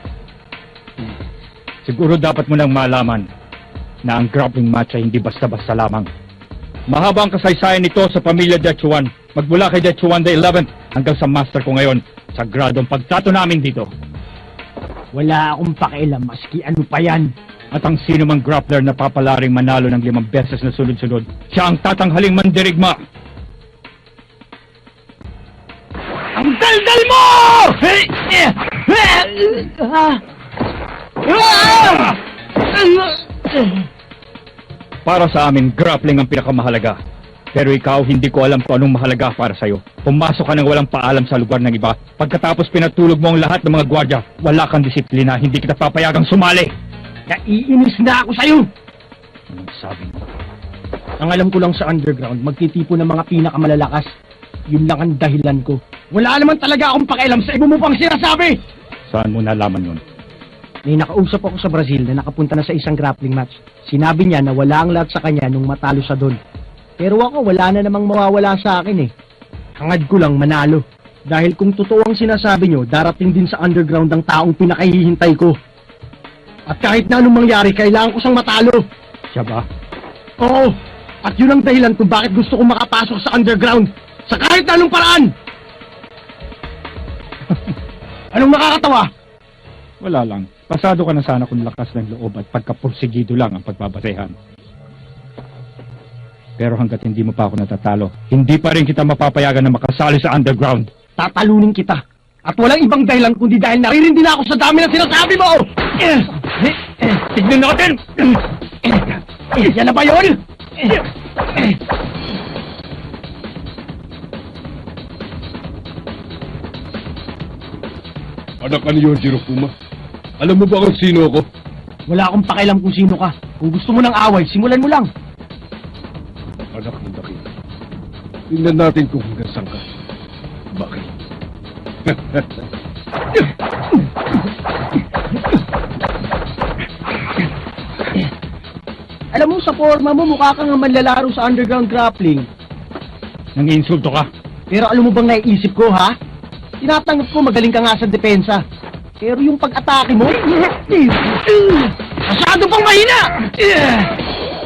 Siguro dapat mo nang malaman na ang grappling match ay hindi basta-basta lamang. Mahaba ang kasaysayan nito sa pamilya Dechuan. Magmula kay Dechuan the 11th hanggang sa master ko ngayon. Sagradong pagtato namin dito. Wala akong pakialam maski ano pa yan. At ang sino mang grappler na papalaring manalo ng limang beses na sunod-sunod, siya ang tatanghaling mandirigma. Ang daldal mo! Para sa amin, grappling ang pinakamahalaga. Pero ikaw, hindi ko alam kung anong mahalaga para sa'yo. Pumasok ka nang walang paalam sa lugar ng iba. Pagkatapos pinatulog mo ang lahat ng mga gwardya, wala kang disiplina, hindi kita papayagang sumali. Naiinis na ako sa'yo! Anong sabi mo? Ang alam ko lang sa underground, magtitipo ng mga pinakamalalakas. Yun lang ang dahilan ko. Wala naman talaga akong pakialam sa iba mo pang sinasabi! Saan mo nalaman yun? May nakausap ako sa Brazil na nakapunta na sa isang grappling match. Sinabi niya na wala ang lahat sa kanya nung matalo siya doon. Pero ako, wala na namang mawawala sa akin eh. Hangad ko lang manalo. Dahil kung totoo ang sinasabi niyo, darating din sa underground ang taong pinakahihintay ko. At kahit na anong mangyari, kailangan ko siyang matalo. Siya ba? Oo! At yun ang dahilan kung bakit gusto kong makapasok sa underground. Sa kahit na anong paraan! anong nakakatawa? Wala lang. Pasado ka na sana kung lakas ng loob at pagkapursigido lang ang pagbabasehan. Pero hanggat hindi mo pa ako natatalo, hindi pa rin kita mapapayagan na makasali sa underground. tatalunin kita. At walang ibang dahilan kundi dahil naririndi na ako sa dami ng sinasabi mo! Tignan natin! Yan na ba yun? Anak ka ni Yojiro Puma. Alam mo ba kung sino ako? Wala akong pakialam kung sino ka. Kung gusto mo ng away, simulan mo lang. Anak ng daki. Tingnan natin kung hanggang saan ka. Bakit? Alam mo, sa forma mo, mukha kang manlalaro sa underground grappling. Nangiinsulto ka. Pero alam mo bang naiisip ko, ha? Tinatanggap ko magaling ka nga sa depensa. Pero yung pag-atake mo, masyado pang mahina!